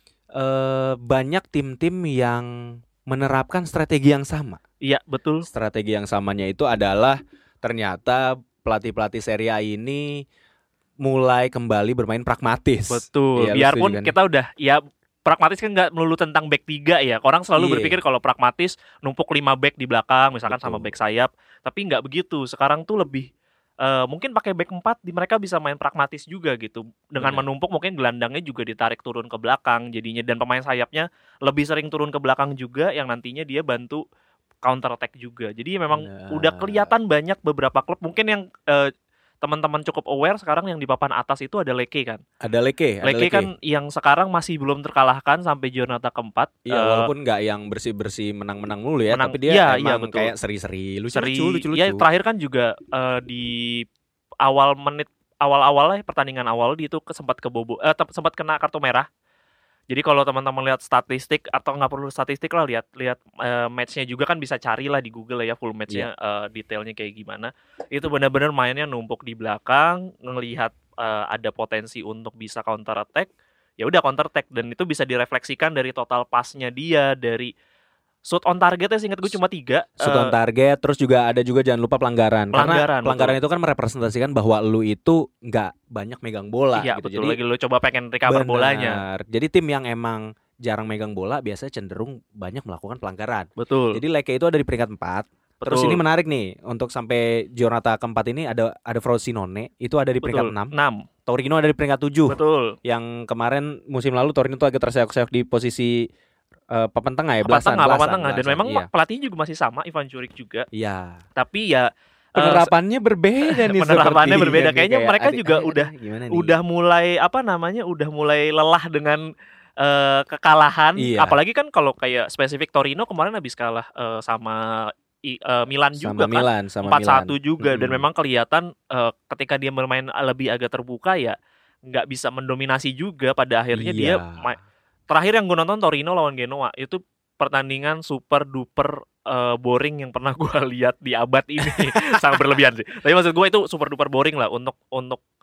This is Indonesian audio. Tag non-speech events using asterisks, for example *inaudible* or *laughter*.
eh, banyak tim-tim yang menerapkan strategi yang sama Iya, betul. Strategi yang samanya itu adalah Ternyata pelatih-pelatih seri A ini mulai kembali bermain pragmatis Betul. Iya, lu Biarpun setuju kan? kita udah ya pragmatis kan nggak melulu tentang back tiga ya. Orang selalu Iya. berpikir kalau pragmatis numpuk 5 back di belakang misalkan sama Betul. back sayap, tapi nggak begitu. Sekarang tuh lebih eh, mungkin pakai back 4 di mereka bisa main pragmatis juga gitu. Dengan Benar. menumpuk mungkin gelandangnya juga ditarik turun ke belakang jadinya dan pemain sayapnya lebih sering turun ke belakang juga yang nantinya dia bantu counter attack juga. Jadi memang Benar. udah kelihatan banyak beberapa klub mungkin yang eh, teman-teman cukup aware sekarang yang di papan atas itu ada Leke kan. Ada leke ada Leke kan yang sekarang masih belum terkalahkan sampai Jonata keempat. Iya, Eh, walaupun nggak yang bersih-bersih menang-menang mulu ya, menang- tapi dia iya, iya, emang betul. kayak seri-seri, seri, lucu-lucu, lucu-lucu. ya terakhir kan juga eh, di awal menit awal-awal lah pertandingan awal dia itu ke- sempat kebobo eh, te- sempat kena kartu merah. Jadi kalau teman-teman lihat statistik atau nggak perlu statistik lah lihat lihat eh, matchnya juga kan bisa carilah di Google lah ya full Iya. matchnya eh, detailnya kayak gimana. Itu benar-benar mainnya numpuk di belakang, ngelihat eh, ada potensi untuk bisa counter attack. Ya udah counter attack dan itu bisa direfleksikan dari total pasnya dia dari shoot on targetnya seingat gue cuma tiga Shoot eh, on target, terus juga ada juga jangan lupa pelanggaran. Pelanggaran, Karena pelanggaran itu kan merepresentasikan bahwa lu itu nggak banyak megang bola. Iya betul gitu. Jadi, lagi lo coba pengen recover benar. bolanya. Jadi tim yang emang jarang megang bola biasanya cenderung banyak melakukan pelanggaran. Betul. Jadi Leke itu ada di peringkat 4. Terus betul. ini menarik nih untuk sampai Jonata keempat ini ada ada Frosinone itu ada di peringkat Betul. 6. Enam. Torino ada di peringkat 7 Betul. yang kemarin musim lalu Torino tuh agak terseok-seok di posisi eh, papan tengah ya, Papan belasan, tengah, papan belasan, tengah. Dan belasan, memang iya. pelatihnya juga masih sama Ivan Juric juga. Iya. Tapi ya eh, Penerapannya berbeda nih. penerapannya sepertinya berbeda. nih, Kayaknya kayak mereka adik- juga aduh, udah- gimana nih? udah mulai apa namanya udah mulai lelah dengan eh, kekalahan Iya. apalagi kan kalau kayak spesifik Torino kemarin habis kalah eh, sama I- eh, Milan sama juga kan Milan sama empat Milan. satu juga dan Mm-mm. memang kelihatan eh, ketika dia bermain eh, lebih agak terbuka ya nggak bisa mendominasi juga pada akhirnya dia Iya. ma- terakhir yang gue nonton Torino lawan Genoa itu pertandingan super duper eh, boring yang pernah gue *laughs* lihat di abad *laughs* ini sangat berlebihan sih tapi maksud gue itu super duper boring lah untuk untuk